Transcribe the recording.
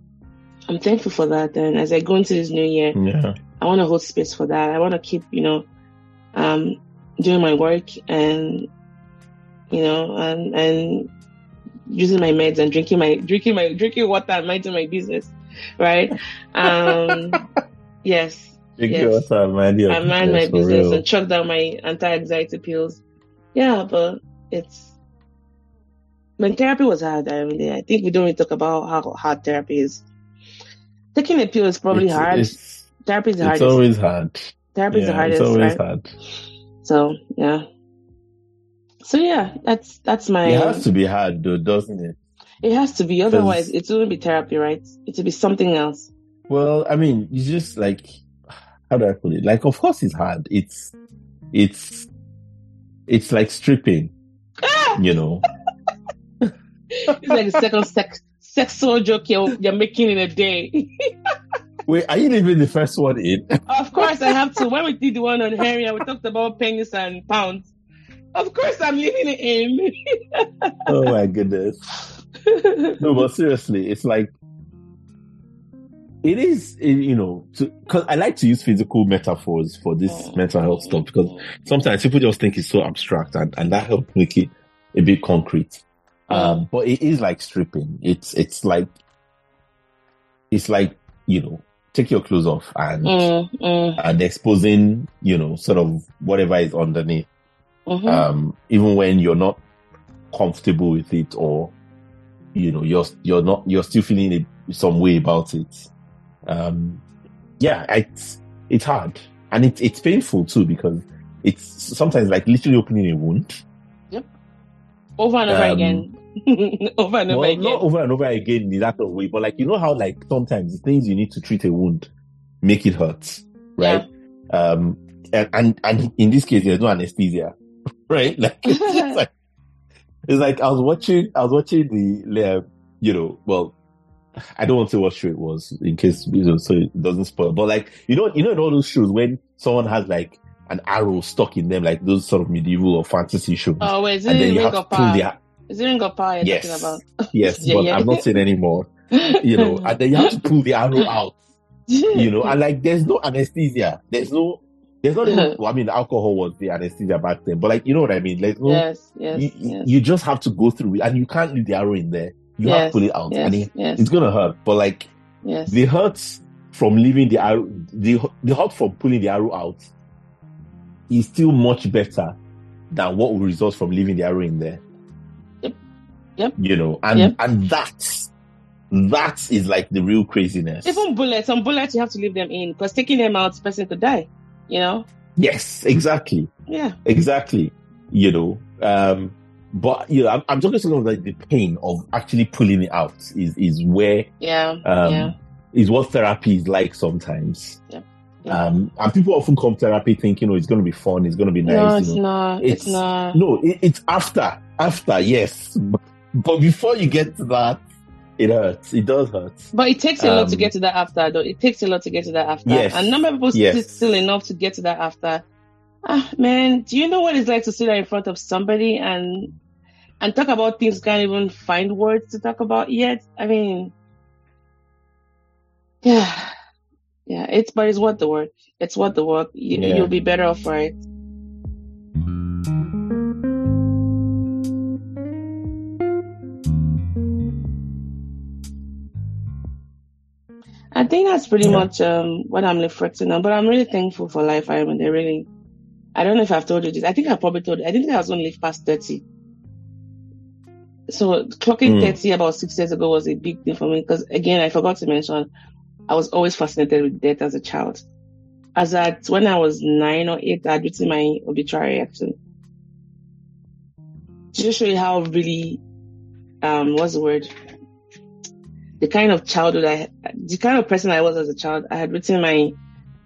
I'm thankful for that. And as I go into this new year, Yeah. I want to hold space for that. I want to keep, you know, um, doing my work and, you know, and, and using my meds and drinking my, drinking my, drinking water and minding my business. Right. Um, yes. Drink Yes. your water, mind your I mind my business real. and chuck down my anti-anxiety pills. Yeah, but it's when therapy was hard. I mean, I think we don't really talk about how hard therapy is. Taking a pill is probably It's- hard. It's, therapy is the it's always hard. therapy is the hardest, it's always right? hard. So yeah. So yeah, that's that's my. It has to be hard, though, doesn't it? It has to be. Otherwise, it wouldn't be therapy, right? It would be something else. Well, I mean, it's just like, how do I put it? Like, of course, it's hard. It's, it's, it's like stripping, ah! you know. It's like the second sex sexual joke you're, you're making in a day. Wait, are you leaving the first one in? Of course, I have to. When we did the one on Harry and we talked about pennies and pounds, of course I'm leaving it in. oh my goodness. No, but seriously, it's like it is, you know, because I like to use physical metaphors for this Mm. mental health stuff because sometimes people just think it's so abstract and, and that helps make it a bit concrete. Um, but it is like stripping. It's, it's like, it's like, you know, take your clothes off and, Mm, mm, and exposing, you know, sort of whatever is underneath. mhm. Um, even when you're not comfortable with it or, you know, you're, you're not, you're still feeling it some way about it. Um, yeah, it's, it's hard and it's, it's painful too because it's sometimes like literally opening a wound. Yep. Over and over um, again. over and over Well, again. not over and over again in that way, but like, you know how like sometimes the things you need to treat a wound make it hurt, right? Um, and, and, and in this case, there's no anesthesia, right? Like, it's like, it's like I was watching, I was watching the, uh, you know, well, I don't want to say what show it was in case, you know, so it doesn't spoil, but like, you know, you know, in all those shows when someone has like an arrow stuck in them, like those sort of medieval or fantasy shows, Oh is it and then you have to pull Power? Is it Ring of Power yes, talking about? yes, Yeah, but yeah. I'm not saying anymore, you know, and then you have to pull the arrow out, you know, and like there's no anesthesia, there's no, there's not even, well, I mean, alcohol was the anesthesia back then, but like, you know what I mean? There's no, yes, yes, you, yes, you just have to go through it and you can't leave the arrow in there. You have to pull it out yes, and it, yes, it's gonna hurt, but like yes. the hurts from leaving the arrow, the, the hurt from pulling the arrow out is still much better than what will result from leaving the arrow in there. Yep. You know, and Yep. and that's that is like the real craziness. Even bullets, some bullets you have to leave them in because taking them out, the person could die. You know? Yes, exactly. Yeah. Exactly. You know, um, but you know, I'm, I'm talking about like the pain of actually pulling it out is is where Yeah. um, yeah. is what therapy is like sometimes. Yeah. Yeah. Um, and people often come therapy thinking, oh, it's going to be fun, it's going to be nice. no, you it's know. not. It's, It's- not. No, it, it's after, after, yes. But before you get to that, it hurts. It does hurt. But it takes a lot to Um, get to that after, though. It takes a lot to get to that after. Yes. And number of people Yes. still enough to get to that after. Ah, man, do you know what it's like to sit there in front of somebody and and talk about things can't even find words to talk about yet? I mean, yeah, yeah. It's but it's worth the work. It's worth the work. You, Yeah. You'll be better off for it. I think that's pretty Yeah. much um, what I'm reflecting on. But I'm really thankful for life. I mean, they really. I don't know if I've told you this. I think I probably told you. I think I was only past thirty. So clocking Mm. thirty about six years ago was a big thing for me because again, I forgot to mention, I was always fascinated with death as a child. As at when I was nine or eight, I'd written my obituary actually. To just show you how really, um, what's the word? The kind of childhood I, the kind of person I was as a child, I had written my,